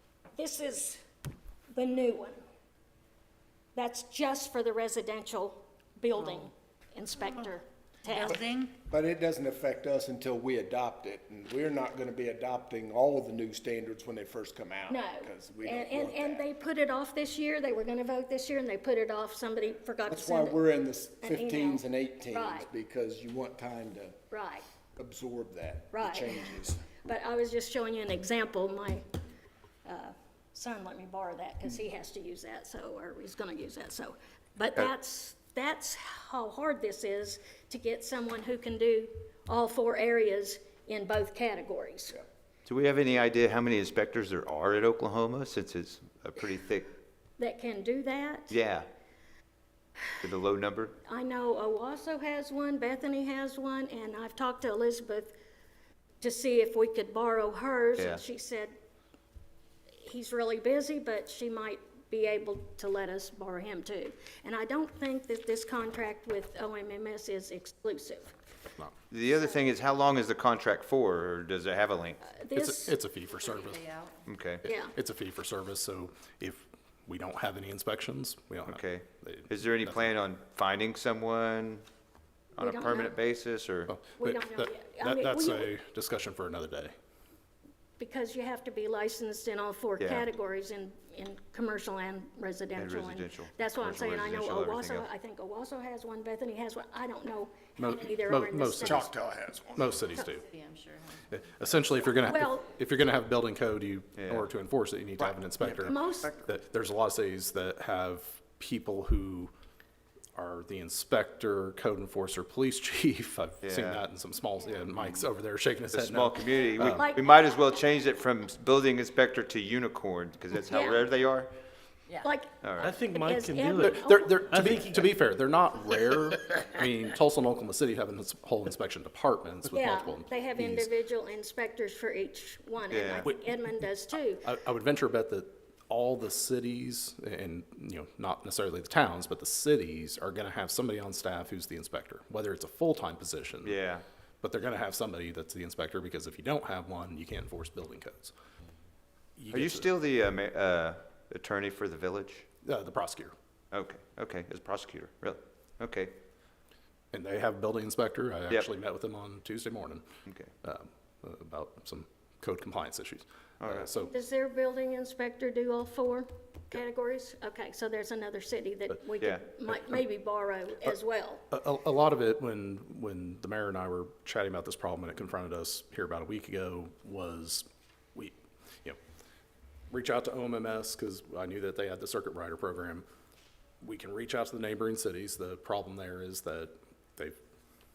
This is the new one. That's just for the residential building inspector tab. building, But it doesn't affect us until we adopt it, and we're not gonna be adopting all of the new standards when they first come out. No. Because we And, don't and, and want that. they put it off this year. They were gonna vote this year and they put it off. Somebody forgot to That's why send it. we're in the s- an email. fifteens and eighteens, Right. because you want time to Right. absorb that, the Right. changes. But I was just showing you an example. My, uh, son let me borrow that because he has to use that, so, or he's gonna use that, so. But that's, that's how hard this is to get someone who can do all four areas in both categories. Do we have any idea how many inspectors there are at Oklahoma, since it's a pretty thick, That can do that. yeah? With a low number? I know Owasso has one, Bethany has one, and I've talked to Elizabeth to see if we could borrow hers, Yeah. and she said he's really busy, but she might be able to let us borrow him too. And I don't think that this contract with OMMS is exclusive. The other thing is, how long is the contract for, or does it have a length? It's, This, a- it's a fee for service. yeah. Okay, yeah, It's a fee for service, so if we don't have any inspections, we don't have. okay. they- Is there any plan on finding someone We on a don't know. permanent basis, or? We but don't know that- yet. I that- mean, That's we- a discussion for another day. because you have to be licensed in all four Yeah. categories in, in commercial and residential. residential. That's what I'm Commercial, saying, I know residential, everything Owasso, else. I think Owasso has one, Bethany has one, I don't know how Mo- many there mo- are in the most state. Choctaw has one. Most cities do. Eh, Yeah, I'm sure. huh? Essentially, if you're gonna, Well- if- if you're gonna have building code, you, in Yeah. order to enforce it, you need to have an inspector. Most- That- There's a lot of cities that have people who are the inspector, code enforcer, police chief. I've seen Yeah. that in some small, yeah, Mike's over there shaking his A head. small no. community, we, Like- we might as well change it from s- building inspector to unicorn, because that's how Yeah. rare they are. Mm-hmm. Like, I think Mike Is can Ed- do They're, it. they're, they're, to I be, think he to be fair, they're not rare. I mean, Tulsa and Oklahoma City have ins- whole inspection departments with yeah, multiple employees. they have individual inspectors for each one, and I Yeah. think Edmund does too. I, I would venture a bet that all the cities and, you know, not necessarily the towns, but the cities are gonna have somebody on staff who's the inspector, whether it's a full-time position. Yeah. But they're gonna have somebody that's the inspector, because if you don't have one, you can't enforce building codes. Are you get to- still the, uh, ma- uh, attorney for the village? Uh, the prosecutor. Okay, okay, as prosecutor, really? Okay, And they have a building inspector. I Yep. actually met with them on Tuesday morning. okay. um, about some code compliance issues. Uh, So, Does their building inspector do all four categories? Okay, so there's another city that we could, yeah. might, maybe borrow as well. a- a, a lot of it, when, when the mayor and I were chatting about this problem and it confronted us here about a week ago, was we, you know, reach out to OMMS, because I knew that they had the circuit rider program. We can reach out to the neighboring cities. The problem there is that they've,